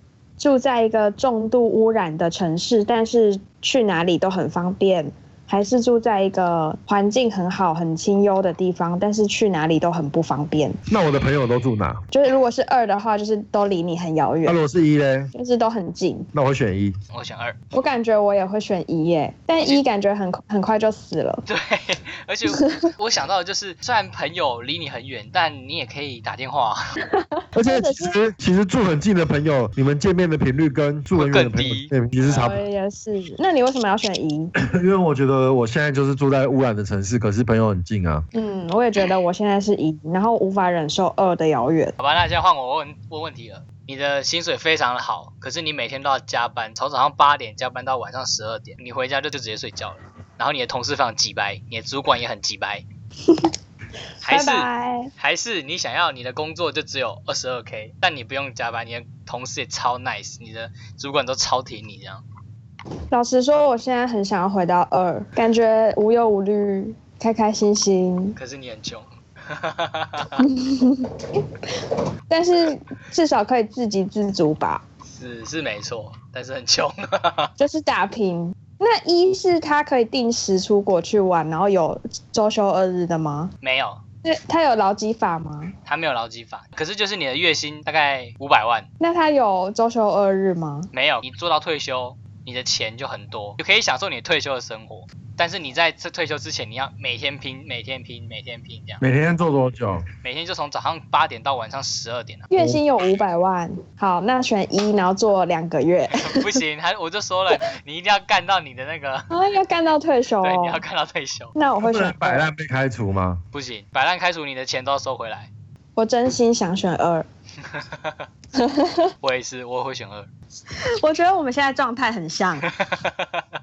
住在一个重度污染的城市，但是去哪里都很方便，还是住在一个环境很好、很清幽的地方，但是去哪里都很不方便？那我的朋友都住哪？就是如果是二的话，就是都离你很遥那如远。果是一嘞，就是都很近，那我会选一。我选二，我感觉我也会选一耶，但一感觉很很快就死了。对，而 且我想到的就是，虽然朋友离你很远，但你也可以打电话 啊，而且或者其实其实住很近的朋友，你们见面的频率跟住很远的朋友会见面其实差不我多。也是，那你为什么要选一？ 因为我觉得我现在就是住在污染的城市，可是朋友很近啊。嗯，我也觉得我现在是一，然后无法忍受二的遥远。好吧，那现在换我问问问题了。你的薪水非常的好，可是你每天都要加班，从早上八点加班到晚上十二点，你回家就就直接睡觉了。然后你的同事非常鸡掰，你的主管也很鸡 掰，还拜是拜。还是你想要你的工作就只有二十二 k，但你不用加班，你的同事也超 nice，你的主管都超挺你这样。老实说，我现在很想要回到二，感觉无忧无虑，开开心心。可是你很穷，但是至少可以自给自足吧，是是没错，但是很穷。 就是打拼。那一是他可以定时出国去玩，然后有周休二日的吗？没有，那他有劳基法吗？他没有劳基法，可是就是你的月薪大概五百万，那他有周休二日吗？没有，你做到退休，你的钱就很多，就可以享受你退休的生活。但是你在这退休之前，你要每天拼，每天拼，每天拼，这样每天做多久？每天就从早上八点到晚上十二点啊， 月薪有哦五百万，好，那选一，然后做两 个月，不行，还我就说了，你一定要干到你的那个，啊，要干到退休、对，你要哦。干到退休，那我会不选能摆二烂被开除吗？不行，摆烂开除，你的钱都要收回来。我真心想选二。我也是，我也会选二，我觉得我们现在状态 很像，